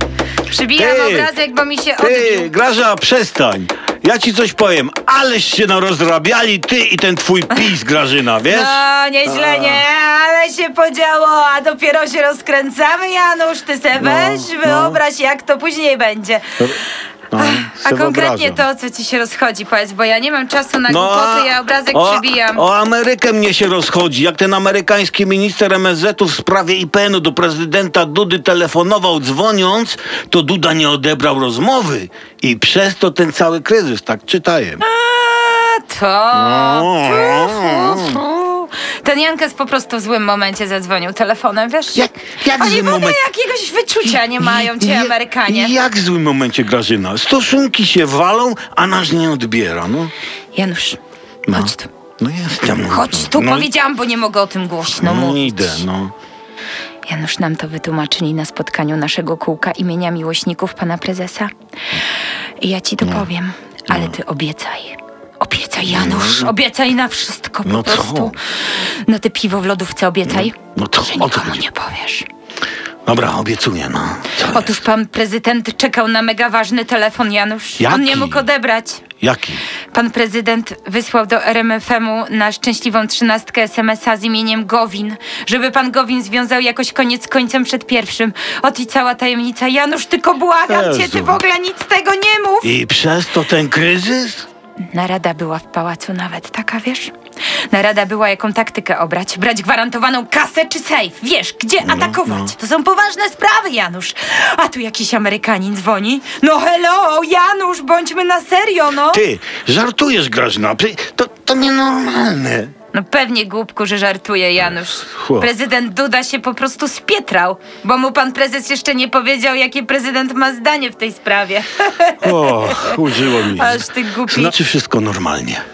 Przybijam Ty! obrazek, bo mi się Ty, odbił. Graża, przestań. Ja ci coś powiem. Aleś się no rozrabiali ty i ten twój pis, Grażyna, wiesz? No, nieźle, nie, ale się podziało, a dopiero się rozkręcamy, Janusz, ty se No, weź, wyobraź, jak to później będzie. se A konkretnie wyobrażam. to, co ci się rozchodzi, powiedz, bo ja nie mam czasu na No, głupoty, ja obrazek o, przybijam. O Amerykę mnie się rozchodzi. Jak ten amerykański minister MSZ-u w sprawie IPN-u do prezydenta Dudy telefonował dzwoniąc, to Duda nie odebrał rozmowy. I przez to ten cały kryzys, tak czytałem. No, A, to... No. Fu, fu, fu. Ten Janka jest po prostu w złym momencie zadzwonił telefonem, wiesz? Jak- jak w Oni złym w ogóle momencie? jakiegoś wyczucia nie mają, ci Ja- Amerykanie. Jak w złym momencie, Grażyna? Stosunki się walą, a nasz nie odbiera, no. Janusz, No. chodź tu. No jestem. Chodź tu, no, powiedziałam, bo nie mogę o tym głośno No, mówić. idę, no. Janusz nam to wytłumaczyli na spotkaniu naszego kółka imienia miłośników pana prezesa. I ja ci to No. powiem, ale ty obiecaj. Obiecaj, Janusz, obiecaj na wszystko po No co? prostu. No ty piwo w lodówce obiecaj, No to że o co nikomu chodzi? nie powiesz. Dobra, obiecuję, no. Co Otóż pan prezydent czekał na mega ważny telefon, Janusz. Jaki? On nie mógł odebrać. Jaki? Pan prezydent wysłał do RMFM-u na szczęśliwą trzynastkę SMS-a z imieniem Gowin, żeby pan Gowin związał jakoś koniec z końcem przed pierwszym. Ot i cała tajemnica. Janusz, tylko błagam cię, ty Jezu. w ogóle nic z tego nie mów. I przez to ten kryzys? Narada była w pałacu nawet, taka wiesz? Narada była, jaką taktykę obrać. Brać gwarantowaną kasę czy sejf. Wiesz, gdzie atakować. To są poważne sprawy, Janusz. A tu jakiś Amerykanin dzwoni. No hello, Janusz, bądźmy na serio, no. Ty, żartujesz, Grażyna. Ty, to, to nienormalne. No pewnie głupku, że żartuje Janusz. Chłop. Prezydent Duda się po prostu spietrał, bo mu pan prezes jeszcze nie powiedział, jakie prezydent ma zdanie w tej sprawie. O, użyło mi. Aż ty głupi. Znaczy wszystko normalnie.